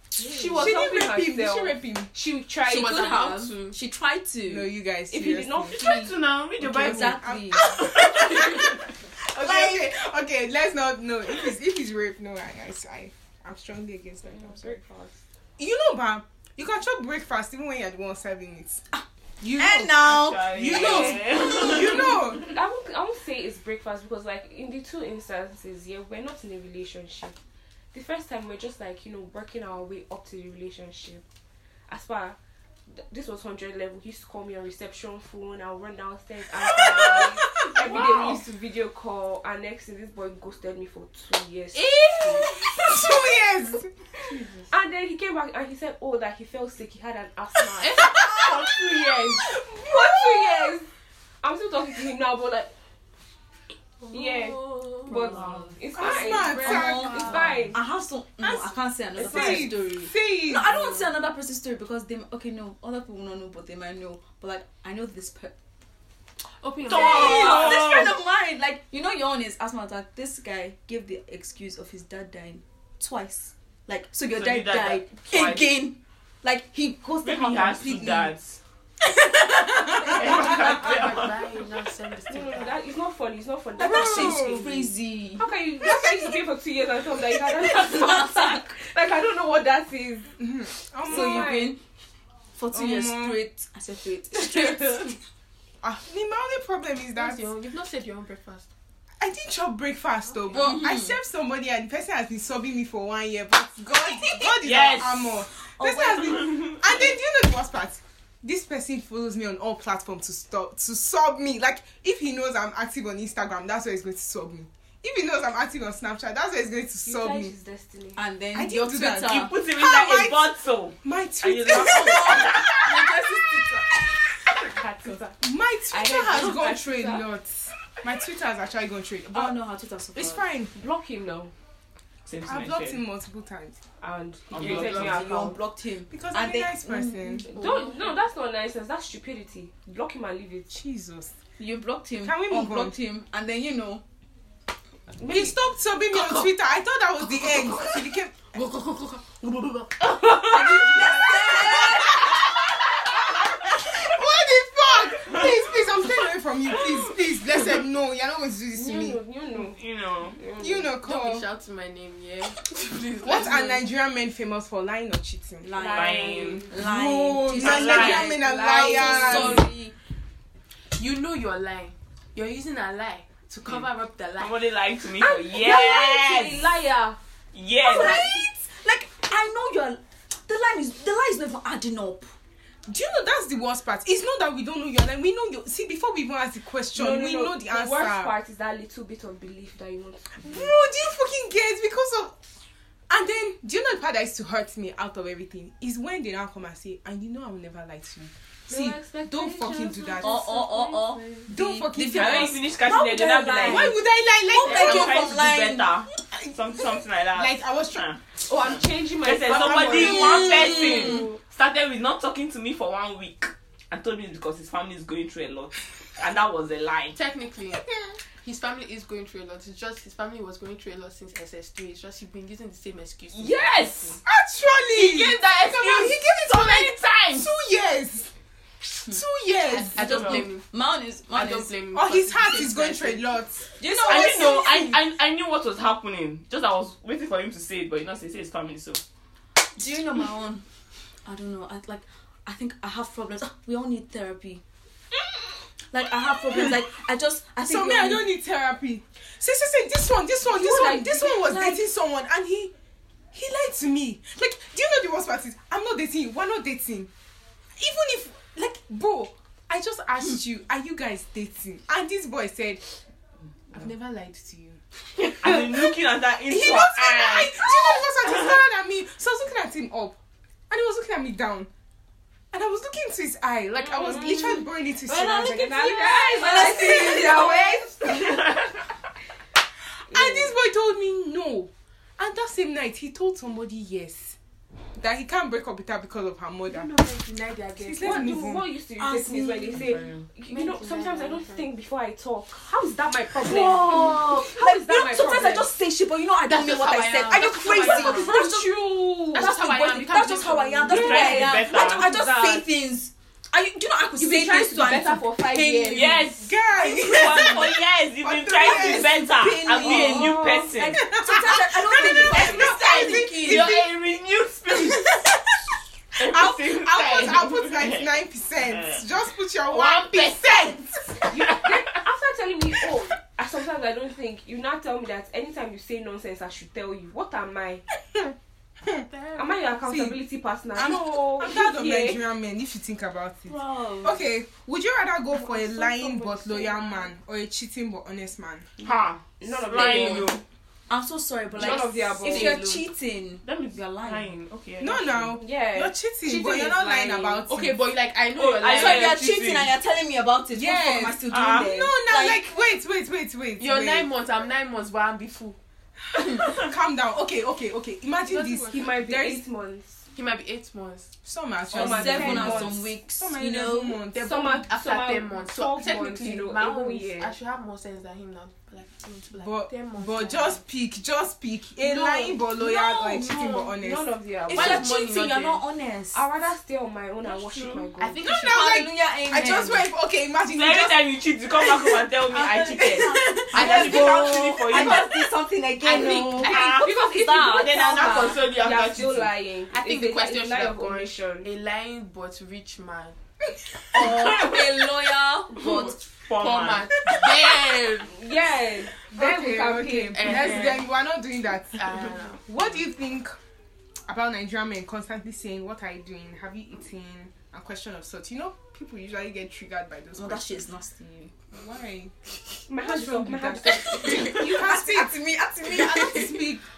She was She helping didn't rape him. Did herself. she rape him? She tried. She She was could about have. to. She tried to. No, you guys. if you did not seriously. Try to now read the Okay, Bible. Exactly. Ah, Okay, okay, okay, let's not no. If it's if it's rape, no, I I, I I'm strongly against that. I'm sorry. You know, Bam, you can chop breakfast even when you're the one serving it. Ah, You know, And now Actually, You know. yeah. you know. I won't, I won't say it's breakfast because, like, in the two instances, yeah, we're not in a relationship. The first time, we're just like, you know, working our way up to the relationship. As far th- this was 100 level, he used to call me on reception phone, I'll run downstairs. and call him. Every day we used to video call, and next thing, this boy ghosted me for two years. Two years. And then he came back and he said, Oh, that he felt sick, he had an asthma for two years. For two years. I'm still talking to him now, but like, yeah. But it's fine. Asthma attack. It's fine. I have some. No, I can't say another Say person's it. story. Say it. No, I don't want to say another person's story because they okay no other people will not know but they might know but like I know this per- Open your Oh, mouth. this friend of mine like you know your own is asthma attack this guy gave the excuse of his dad dying twice like so your So dad your dad died died twice. again like he goes to Maybe he has two dads. Bye, now send this No, thing no, no, back. Mm, that, it's not funny. It's not funny. like That's that shit's crazy how can you just used to be for two years and tell me that you had an asthma attack? Like, I don't know what that is. Oh so you've my. been for two years Omo. straight I said straight straight Ah, my only problem is that That's your own- You've not said your own breakfast. I didn't chop breakfast though, but I served somebody and the person has been sobbing me for one year. But God, God is Yes. our armor. The person has been, and then do you know the worst part? This person follows me on all platforms to stop to sub me. Like if he knows I'm active on Instagram, that's where he's going to sub me. If he knows I'm active on Snapchat, that's where he's going to You sub me. his destiny. and then I your didn't do that. Twitter You put him How am I- inside a bottle. My And you Twitter, laugh. my I Twitter hate has you. gone through My a Twitter. Oh, lot. My Twitter has actually gone through. it, I don't But know how Twitter so it's far. fine. Block him now. Seems I like blocked shit. him multiple times And he Unblock created him. me You account. unblocked him because And I'm a they- nice person. Don't, no, that's not nonsense. That's stupidity. Block him and leave it. Jesus. you blocked him Can we move on? unblocked him and then you know He stopped subbing me on Twitter. I thought that was the end. He became. what the fuck? Please, please, I'm staying away from you. Please, please, blessed. No, you're not going to do this to You me. know, you know. You know. You know, Don't be call. shouting my name, yeah? Please. What let's are not- Nigerian men famous for? Lying or cheating? lying No, lying Jesus Nigerian lying. men are Lying. liars. sorry You know you're lying. You're using a lie to Hmm. cover up the lie. Somebody lied to me for You're lying to years. a liar. Yes. Like I know you're. The line is the line is not even adding up. Do you know that's the worst part? It's not that we don't know your line. We know your. See, before we even ask the question, No, no, we no. know the, answer. worst part is that little bit of belief that you want. Bro, do you fucking get? Because of. And then, do you know the part that used to hurt me out of everything is when they now come and say, and you know I will never lie to you. See, don't fucking do that. Or or or or. Don't the- fucking the do And when you that. finish Why catching them, would they're I not be like, Why would I lie like Why would that? you I'm trying to online? do better. Something, something like that. Like, I was trying. Ah. Oh, I'm changing my. Just that somebody, Mm. one person, started with not talking to me for one week and told me it's because his family is going through a lot. And that was a lie. Technically, his family is going through a lot. It's just his family was going through a lot since SS3. It's just he's been using the same excuse. Yes! Actually, He gave that Come on, excuse he gave it so many times! two years. Two years. I don't blame him. Mine is I mine don't is. blame him. Oh, his because heart it's is going his through a person. lot. You know I what? didn't know. I, I I knew what was happening. Just I was waiting for him to say it, but you know, he said his family. So Do you know my own? I don't know. I like. I think I have problems. We all need therapy. Like I have problems. Like I just. I think. So we me, all I don't need therapy. See, see, see, this one, this one, this were one, like- this one was like- dating someone, and he he lied to me. Like, do you know the worst part is I'm not dating you. We're not dating. Even if, like, bro, I just asked you, are you guys dating? And this boy said, I've never lied to you. I've been looking at that into He her looked at me. eye. Do you know the worst part? He stared at me. So I was looking at him up, and he was looking at me down. And I was looking into his eye, like I was literally boring into his When I eyes. look Like, into your and eyes, when I see you, your ways. this boy told me no. And that same night, he told somebody yes. That he can't break up with her because of her mother. Deny their guess. Please let What, me do- move on. what used to irritate me is when they say, you know, sometimes I don't think before I talk. How is that my problem? Whoa. How is that You my know, sometimes I problem? just say shit, but you know I don't That's mean just what how I I said. am. Are you That's just crazy? how I am. That's just true. That's that's just how I the am. way- You can't That's do just how I am. something. That's the You're way I trying to am. be I, better. ju- I just That- say things. I, do you know I could You've say been trying things to be to an- better for five pain years. you. Yes. Guys, For years, you've been trying to be Yes. better and be a new person. Like, sometimes I, I don't think it's no, I think You're a renewed spirit. I'll, Every single I'll put, time. I'll put 99%. Just put your One 1%. percent. After telling me, oh, I, sometimes I don't think, you now tell me that anytime you say nonsense, I should tell you. What am I? Am I your accountability partner? I'm, no. I'm proud of yeah. Nigerian men if you think about it. Okay, would you rather go for a lying but loyal man or a cheating but honest man? Ha. None of them. Lying, no. I'm so sorry, but like, None of the above. if you're Look. cheating, That means You're lying. Okay. I No, get no. Yeah. You're cheating, but Cheating is you're not lying, lying. about it. Okay, but like I know Oh, you're I so lying. if you're like- you're cheating. cheating and you're telling me about it, what Yes. the fuck am I still doing Ah. there? No, no, like, wait, wait, wait, wait. You're wait. nine months. I'm nine months, but I'm before. Calm down. Okay, okay, okay. Imagine this. He might be There is- eight months. He might be eight months. Some are or just my seven ten and months. some weeks, Some are you know. eleven months. They're Some born are- after some are ten months. So 12 months, technically, you know, my a whole own is year. I should have more sense than him now. But like, I need to be like But, ten months. but like- just pick, just pick. A No, lying but loyal or a cheating but honest. None of the above. If Why you're is money cheating, not you're there? not honest. I'd rather stay on my own and worship my God. I think No, you should- no, like, Hallelujah, amen. I just went, okay, imagine. it. you Every just- time you cheat, you come back home and tell me I cheated. I And then you just can't see me for I you. just did something I again. think, oh. "Oh, I think Because if you that? don't Then tell I'll not her, console you you are after still cheating. lying. I think It's the a- question it's should lie have of gone omission. a lying but rich man. a lawyer, but Poor Poor man. man. Damn. Yes, then we Okay, can okay. pay. Eh. Let's, then we're not doing that. I don't know. What do you think about Nigerian men constantly saying, What are you doing? Have you eaten? A question of sorts. You know, people usually get triggered by those no, that questions. shit is nasty. Why? My hand is up, my hand is up. You can't speak. At me, at me, at me. Speak.